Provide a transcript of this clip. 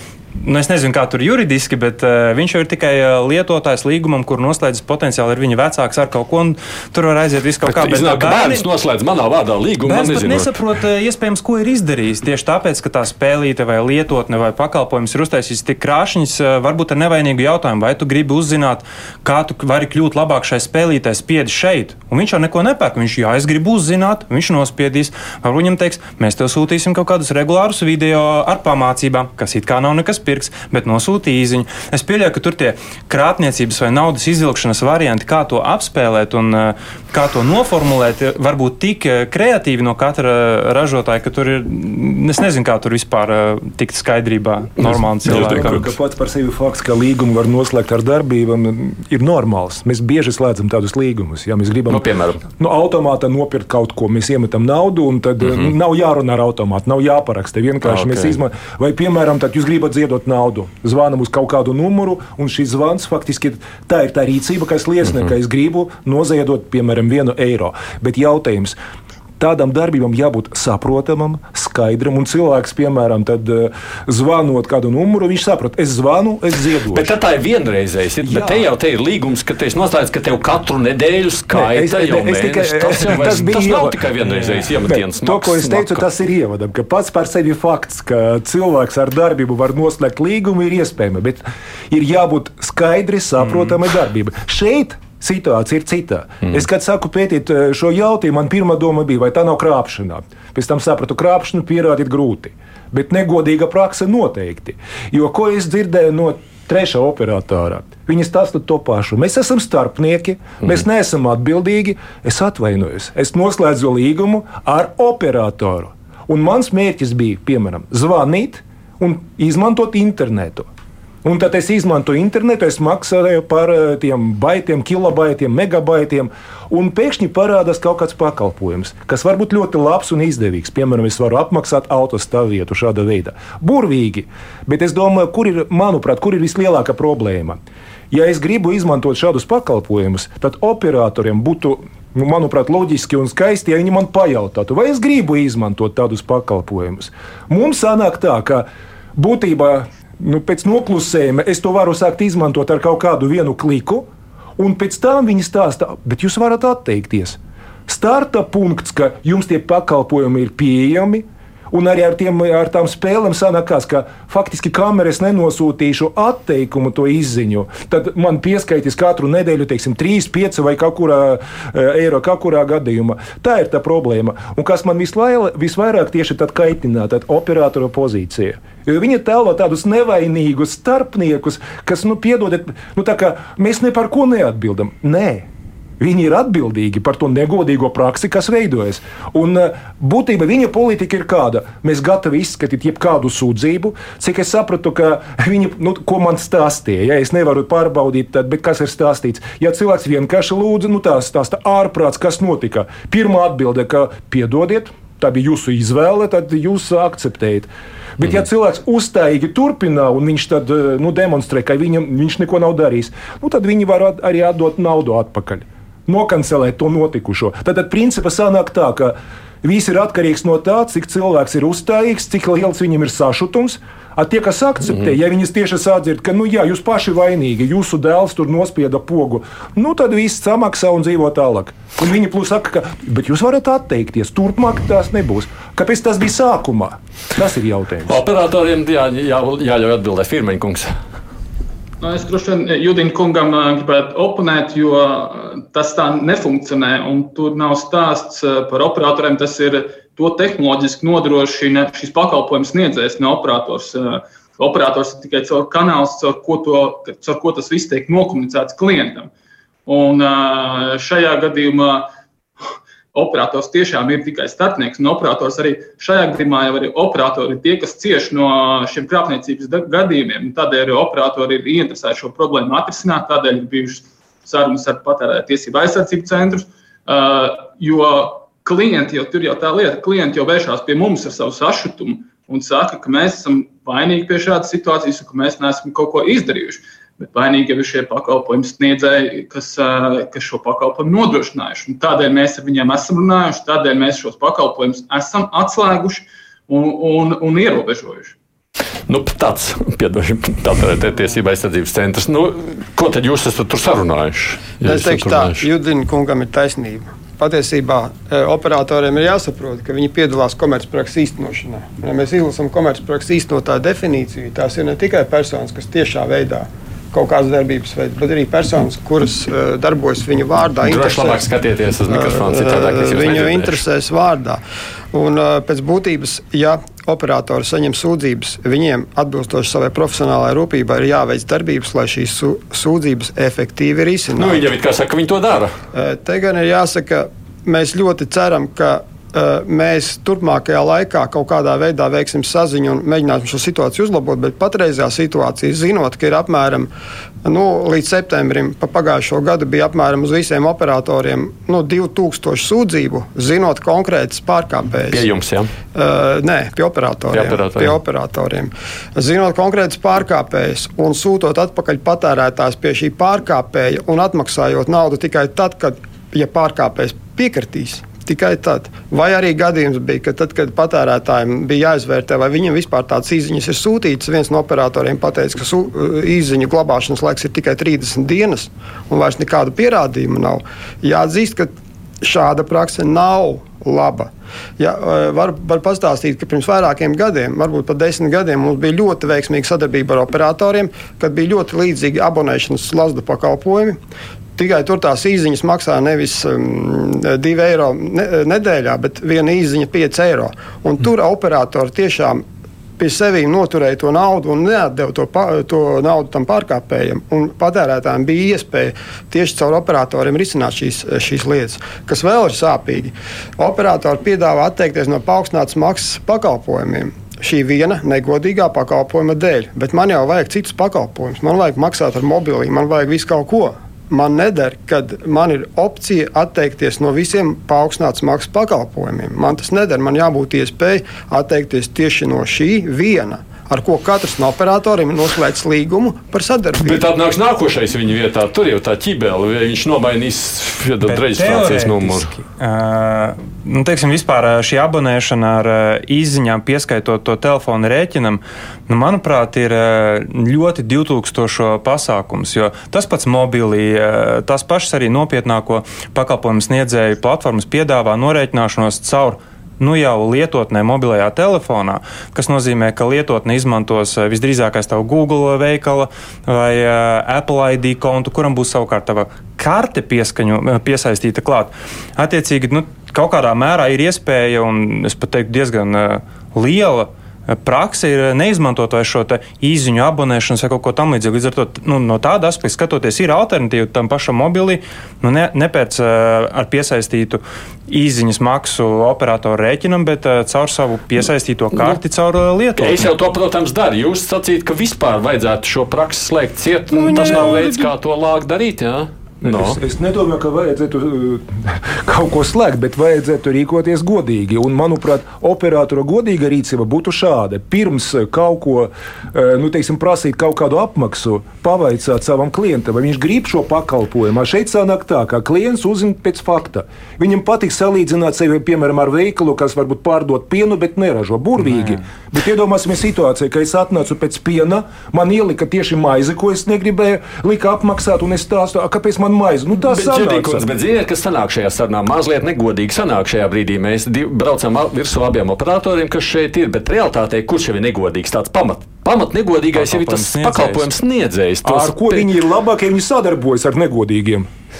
Nu, es nezinu, kā tur juridiski, bet uh, viņš jau ir tikai uh, lietotājs līgumam, kur noslēdzis potenciāli ir viņa vecāks ar kaut ko, tur var aiziet viss kaut kā. Bet, iznāk, bērni, bērns noslēdz manā vārdā līgumu. Bērns pat nesaprot, uh, iespējams, ko ir izdarījis. Tieši tāpēc, ka tā spēlīte vai lietotne vai pakalpojums ir uztaisījis tik krāšņs, uh, varbūt ar nevainīgu jautājumu, vai tu gribi uzzināt, kā tu vari kļūt labāk šai spēlītē, spiedi šeit. Un viņš jau neko nepērk. Viņš, jā, es gribu uzzināt, viņš nospiedīs. Varbūt viņam teiks, mēs tev sūtīsim kaut kādus regulārus video ar pamācībām, kas it kā nav nekas pirks, bet nosūta īziņu. Es pieļauju, ka tur tie krāpniecības vai naudas izvilkšanas varianti, kā to apspēlēt un eh, kā to noformulēt, varbūt tik eh, kreatīvi no katra ražotāja, ka tur ir, es nezinu, kā tur vispār eh, tikt skaidrībā normāli cilvēkam. Ka pats par sevi fakts, ka līgumu var noslēgt ar darbībām, ir normāls. Mēs bieži slēdzam tādus līgumus. Ja mēs gribam, nu, piemēram, no automāta nopirkt kaut ko, mēs iemetam naudu, un tad mm -hmm. nav jārunā ar automātu, nav jāparaksta. Vienkārši okay. mēs izmantojam, vai, piemēram, tad jūs gribat ziedot naudu, zvanam uz kaut kādu numuru, un šis zvans faktiski tā ir tā rīcība, kas liecina, mm -hmm. ka es gribu noziedot, piemēram, vienu eiro. Bet jautājums, tādam darbībam jābūt saprotamam, skaidram. Un cilvēks, piemēram, tad, uh, zvanot kādu numuru, viņš saprot, es zvanu, es ziedoju. Bet tā ir vienreizējs. Ir, bet te jau te ir līgums, ka te ir noslēgts, ka tev katru nedēļu skaita jau es, tikai, tas, jau tas, tas nav tikai vienreizējs iemetiens. To, ko es teicu, tas ir ievadam, ka pats par sevi fakts, ka cilvēks ar darbību var noslēgt līgumu, ir iespējams, bet ir jābūt skaidri saprotamai mm. darbībai. Šeit situācija ir cita. Mm. Es, kad saku pētīt eh, šo jautājumu, man pirmā doma bija, vai tā nav krāpšana. Pēc tam sapratu, krāpšanu pierādīt grūti, bet negodīga praksa noteikti. Jo ko es dzirdēju no trešā operatora. Viņi stāsta to pašu. Mēs esam starpnieki, mm. mēs neesam atbildīgi. Es atvainojos. Es noslēdzu līgumu ar operatoru. Un mans mērķis bija, piemēram, zvanīt un izmantot internetu. Un tad es izmantoju internetu, es maksāju par eh, tiem baitiem, kilobaitiem, megabaitiem, un pēkšņi parādās kaut kāds pakalpojums, kas var būt ļoti labs un izdevīgs. Piemēram, es varu apmaksāt autostāvvietu šāda veida. Burvīgi, bet es domāju, kur ir, manuprāt, kur ir vislielākā problēma. Ja es gribu izmantot šādus pakalpojumus, tad operatoriem būtu nu, manuprāt, loģiski un skaisti, ja viņi man pajautātu, vai es gribu izmantot tādus pakalpojumus. Mums sanāk tā, ka būtībā nu, pēc noklusējuma es to varu sākt izmantot ar kaut kādu vienu kliku, un pēc tam viņi stāsta, bet jūs varat atteikties. Starta punkts, ka jums tie pakalpojumi ir pieejami, Un arī ar, tiem, ar tām spēlēm sanākās, ka faktiski kameras nenosūtīšu atteikumu to izziņu. Tad man pieskaitīs katru nedēļu, teiksim, 3, 5 vai kurā eiro, kaut kurā gadījumā. Tā ir tā problēma. Un kas man vislaila, visvairāk tieši tad kaitina, tad operatora pozīcija. Jo viņi tēlo tādus nevainīgus starpniekus, kas, nu, piedodiet, nu, mēs ne par ko neatbildam. Nē. Viņi ir atbildīgi par to negodīgo praksi, kas veidojas. Un eh, būtībā viņa politika ir kāda. Mēs gatavi izskatīt jebkādu sūdzību, cik es sapratu, ka viņi, nu, ko man stāstīja, ja es nevaru pārbaudīt, tad, bet kas ir stāstīts. Ja cilvēks vienkārši lūdza, nu tā stāsta ārprāts, kas notika. Pirmā atbilde, ka piedodiet, tā bija jūsu izvēle, tad jūs akceptējat. Bet, mm. ja mhm. cilvēks uzstājīgi turpina, un viņš tad nu, demonstrē, ka viņam, viņš neko nav darījis, nu, tad viņi var arī atdot naudu atpakaļ. nokancelēt to notikušo. Tad, tad principā sanāk tā, ka viss ir atkarīgs no tā, cik cilvēks ir uzstājīgs, cik liels viņam ir sašutums. A tie, kas akceptē, mm ja viņas tieši sadzird, ka, nu, jā, jūs paši vainīgi, jūsu dēls tur nospieda pogu, nu, tad viss samaksā un dzīvo tālāk. Un viņi plus saka, ka, bet jūs varat atteikties, turpmāk tās nebūs. Kāpēc tas bija sākumā? Tas ir jautājums. Operatoriem jā, jā, jāļauj atbildēt, Firmeņkungs. Nu, es droši vien Judina kungam gribētu oponēt, jo tas tā nefunkcionē. Tur nav stāsts par operatoriem. Tas ir to tehnoloģiski nodrošina šis pakalpojums sniedzējs, ne operators. Operators ir tikai caur kanāls, caur ko, to, caur ko tas viss tiek nokomunicēts klientam. Un šajā gadījumā operators tiešām ir tikai starpnieks, un operators arī šajā gadījumā jau arī operatori ir tie, kas cieš no šiem krāpniecības gadījumiem. Tādēļ arī operatori ir ieinteresēti šo problēmu atrisināt, tādēļ ir bijušas sarunas ar patērētāju tiesību aizsardzību centrus, jo klienti jau tur jau tā lieta, klienti jau vēršās pie mums ar savu sašutumu un saka, ka mēs esam vainīgi pie šādas situācijas un ka mēs neesam kaut ko izdarījuši bet vainīgi ir šie pakalpojumu sniedzēji, kas, kas šo pakalpojumu nodrošinājuši. Un tādēļ mēs ar viņiem esam runājuši, tādēļ mēs šos pakalpojumus esam atslēguši un, un, un ierobežojuši. Nu, tāds ir tiesība aizsardzības centrs. Nu, ko tad jūs esat tur sarunājuši? Ja es teikšu, tā Judina kungam ir taisnība. Patiesībā operatoriem ir jāsaprot, ka viņi piedalās komercprakses īstenošanā. Ja mēs izlasām komercprakses īstenotāju definīciju, tās ir ne tikai personas, kas tiešā veidā kaut kādas darbības veids, bet arī personas, kuras uh, darbojas viņu vārdā. Droši labāk skatieties uz mikrofonu, citādāk uh, viņu interesēs vārdā. Un uh, pēc būtības, ja operatori saņem sūdzības, viņiem atbilstoši savai profesionālajai rūpībai ir jāveic darbības, lai šīs sūdzības efektīvi risinātu. Nu, viņi jau ir kā saka, viņi to dara. Te gan ir jāsaka, mēs ļoti ceram, ka Eh, mēs turpmākajā laikā kaut kādā veidā veiksim saziņu un mēģināsim šo situāciju uzlabot. Bet patreizajā situācijā, zinot, ka ir apmēram nu, līdz septembrim, pa pagājušo gadu bija apmēram uz visiem operatoriem nu, 2000 sūdzību, zinot konkrētas pārkāpējas. Pie jums, jā? Uh, nē, pie operatoriem. Pie operatoriem. Pie operatoriem. Zinot konkrētas pārkāpējas un sūtot atpakaļ patērētājs pie šī pārkāpēja un atmaksājot naudu tikai tad, kad ja pārkāpējs piekritīs Tikai tad. Vai arī gadījums bija, ka tad, kad patērētājiem bija jāizvērtē, vai viņam vispār tādas īsiņas ir sūtītas, viens no operatoriem pateica, ka īsiņu glabāšanas laiks ir tikai 30 dienas un vairs nekādu pierādījumu nav. Jāatzīst, ka šāda praksa nav laba. Ja, var, var pastāstīt, ka pirms vairākiem gadiem, varbūt pat desmit gadiem, mums bija ļoti veiksmīga sadarbība ar operatoriem, kad bija ļoti līdzīgi abonēšanas slazdu pakalpojumi. Tikai tur tās īsiņas maksā nevis um, 2 eiro ne, nedēļā, bet viena īsiņa 5 eiro. Un tur mm. operatori tiešām pie sevis noturēja to naudu un neatdeva to, to naudu tam pārkāpējam. Patērētājiem bija iespēja tieši caur operatoriem risināt šīs, šīs lietas, kas vēl ir sāpīgi. Operatori piedāvā atteikties no paaugstinātas maksas pakalpojumiem šī viena negodīgā pakalpojuma dēļ. Bet man jau vajag citus pakalpojumus. Man vajag maksāt ar mobilī, man vajag visu kaut ko man neder, kad man ir opcija atteikties no visiem paaugstināts maksas pakalpojumiem. Man tas neder, man jābūt iespēja atteikties tieši no šī viena ar ko katrs no operatoriem ir noslēdzis līgumu par sadarbību. Bet tad nāks nākošais viņa vietā. Tur jau tā ķibele, vai viņš nomainīs reģistrācijas numuru. Uh, nu, teiksim, vispār šī abonēšana ar uh, izziņām, pieskaitot to telefonu rēķinam, nu, manuprāt, ir uh, ļoti 2000 pasākums. Jo tas pats mobilī, tas pašs arī nopietnāko pakalpojumu sniedzēju platformas piedāvā norēķināšanos caur nu jau lietotnē, mobilajā telefonā, kas nozīmē, ka lietotne izmantos eh, visdrīzākais tavu Google veikala vai uh, Apple ID kontu, kuram būs savukārt tava karte pieskaņu, eh, piesaistīta klāt. Attiecīgi, nu, kaut kādā mērā ir iespēja, un es pat teiktu, diezgan liela praksa ir neizmantot vairs šo īziņu abonēšanu vai kaut ko tamlīdzīgu. Līdz ar to nu, no tāda aspekta skatoties, ir alternatīva tam pašam mobilī, nu, ne, nepēc ar piesaistītu īziņas maksu operatoru rēķinam, bet caur savu piesaistīto nu, karti, nu, caur lietotni. Es jau to, protams, daru. Jūs sacīt, ka vispār vajadzētu šo praksi slēgt ciet, nu, tas nav veids, kā to lāk darīt. Jā? No. Es, es nedomāju, ka vajadzētu uh, kaut ko slēgt, bet vajadzētu rīkoties godīgi. Un, manuprāt, operatora godīga rīcība būtu šāda. Pirms kaut ko, uh, nu, teiksim, prasīt kaut kādu apmaksu, pavaicāt savam klientam, vai viņš grib šo pakalpojumu. Šeit sanāk tā, ka klients uzzina pēc fakta. Viņam patīk salīdzināt sevi, piemēram, ar veikalu, kas varbūt pārdod pienu, bet neražo burvīgi. Nē. Bet iedomāsimies situāciju, ka es atnācu pēc piena, man ielika tieši maizi, ko es negribēju, lika apmaksāt, un es stāstu, kāpēc man maize. Nu, tas ir grūti. Bet ziniet, kas sanāk šajā sarunā? Mazliet negodīgi sanāk šajā brīdī. Mēs braucam virsū abiem operatoriem, kas šeit ir, bet realtātē kurš jau ir negodīgs? Tāds pamat, pamat negodīgais jau ir tas pakalpojums sniedzējs. Ar ko viņi ir labākie, viņi sadarbojas ar negodīgiem?